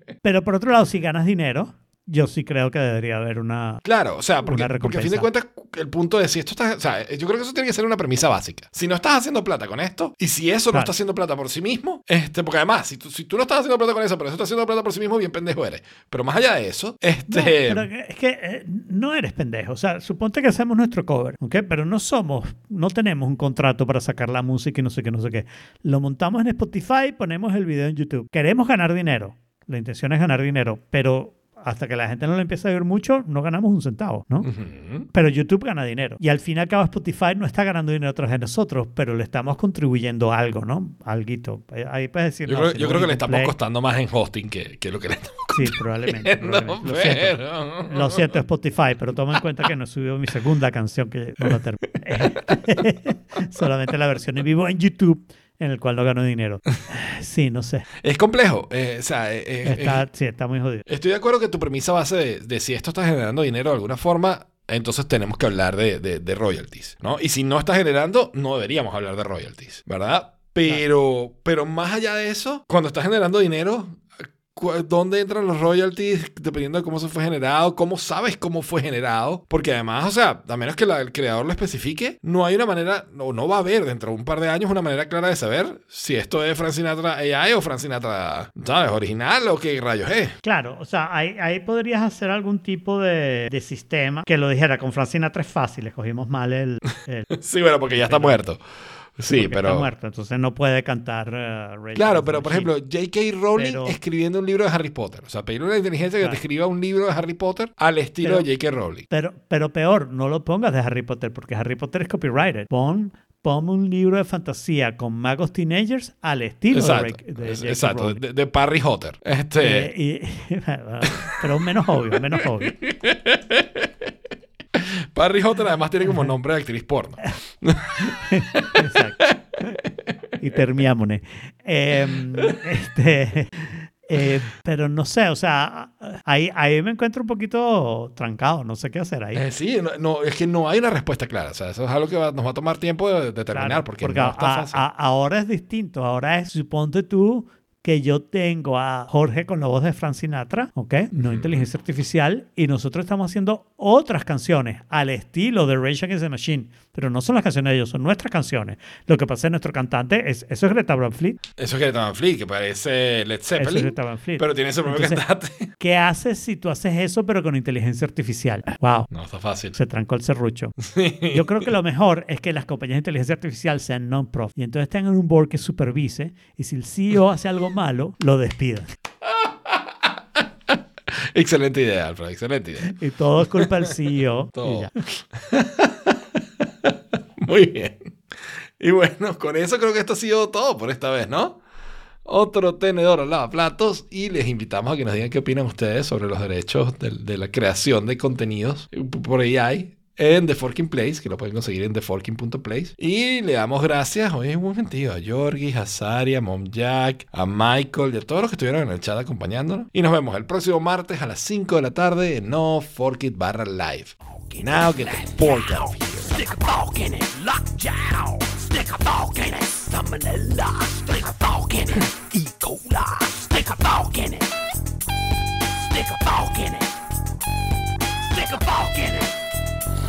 Pero por otro lado, si ganas dinero, yo sí creo que debería haber una... Claro, o sea, porque, a fin de cuentas, el punto de si esto está. O sea, yo creo que eso tiene que ser una premisa básica. Si no estás haciendo plata con esto, y si eso no está haciendo plata por sí mismo, este, porque además, si tú, si tú no estás haciendo plata con eso, pero eso está haciendo plata por sí mismo, bien pendejo eres. Pero más allá de eso, No, este. pero es que eh, no eres pendejo. O sea, suponte que hacemos nuestro cover, ¿ok? Pero no somos, no tenemos un contrato para sacar la música y no sé qué, no sé qué. Lo montamos en Spotify, ponemos el video en YouTube. Queremos ganar dinero. La intención es ganar dinero, pero hasta que la gente no lo empiece a ver mucho, no ganamos un centavo, ¿no? Ujú. Pero YouTube gana dinero. Y al fin y al cabo Spotify no está ganando dinero tras de nosotros, pero le estamos contribuyendo algo, ¿no? Alguito. Ahí puedes decir... Yo, no, creo, si yo no, creo que le estamos Play. costando más en hosting que, que lo que le estamos Sí, probablemente. probablemente. Lo siento. pero... Lo siento, Spotify, pero toma en cuenta que no he subido mi segunda canción que no la terminé. Solamente la versión en vivo en YouTube, en el cual no gano dinero. Sí, no sé. Es complejo. eh, o sea, eh, eh, Está, sí, está muy jodido. Estoy de acuerdo que tu premisa base de, de si esto está generando dinero de alguna forma, entonces tenemos que hablar de, de- de royalties, ¿no? Y si no está generando, no deberíamos hablar de royalties, ¿verdad? Pero, pero más allá de eso, cuando está generando dinero, ¿dónde entran los royalties? Dependiendo de cómo se fue generado, cómo sabes cómo fue generado. Porque además, o sea, a menos que la- el creador lo especifique, no hay una manera, o no va a haber dentro de un par de años una manera clara de saber si esto es Frank Sinatra AI o Frank Sinatra, ¿sabes? Original o qué rayos es. Claro, o sea, ahí, ahí podrías hacer algún tipo de, de sistema que lo dijera. Con Francina 3 fácil, escogimos mal el... el Sí, bueno, porque ya está muerto. Sí, pero. Está muerto, entonces no puede cantar... uh, Rage Claro, pero por ejemplo, J.K. Rowling Pero- escribiendo un libro de Harry Potter. O sea, pedirle una inteligencia que te escriba un libro de Harry Potter al estilo Pero- de J.K. Rowling. Pero, pero peor, no lo pongas de Harry Potter, porque Harry Potter es copyrighted. Pon, pon un libro de fantasía con magos teenagers al estilo Exacto, de, Rick- de exacto de, de Parry Hotter. Este, Eh, y- pero menos obvio, menos obvio. Parry Hotter además tiene como nombre de actriz porno. Exacto. Y termiámone. Eh, este, eh, pero no sé, o sea, ahí, ahí me encuentro un poquito trancado, no sé qué hacer ahí. Eh, sí, no, no, es que no hay una respuesta clara. O sea, eso es algo que va- nos va a tomar tiempo de determinar Claro, porque, porque no a- está a- fácil. a- ahora es distinto. Ahora es, suponte tú que yo tengo a Jorge con la voz de Frank Sinatra, ¿ok? No inteligencia artificial, y nosotros estamos haciendo otras canciones al estilo de Rage Against the Machine, pero no son las canciones de ellos, son nuestras canciones. Lo que pasa es que nuestro cantante, es, eso es Greta Van Fleet, Eso es que Van Fleet, que parece Led eso es Zeppelin, Greta Van Fleet. pero tiene su propio Entonces, cantante. ¿Qué haces si tú haces eso pero con inteligencia artificial? Wow, No, está fácil. se trancó el serrucho. Yo creo que lo mejor es que las compañías de inteligencia artificial sean non-profit y entonces tengan un board que supervise y si el CEO hace algo malo, lo despidan. excelente idea, Alfred, excelente idea. Y todo es culpa del CEO. y Todo. ya. Muy bien. Y bueno, con eso creo que esto ha sido todo por esta vez, ¿no? Otro tenedor al lavaplatos y les invitamos a que nos digan qué opinan ustedes sobre los derechos de, la creación de contenidos por AI en The Forking Place, que lo pueden conseguir en theforking.place. Y le damos gracias, hoy un sentido, a Yorgi, a Sari, a Mom Jack, a Michael y a todos los que estuvieron en el chat acompañándonos. Y nos vemos el próximo martes a las 5 de la tarde en No Fork It barra live. fork in it. Now get the fork out here. Stick a fork in it. Lockjaw. Stick a fork in it. Salmonella. Stick a fork in it. E. coli. Stick a fork in it. Stick a fork in it. Stick a fork in it.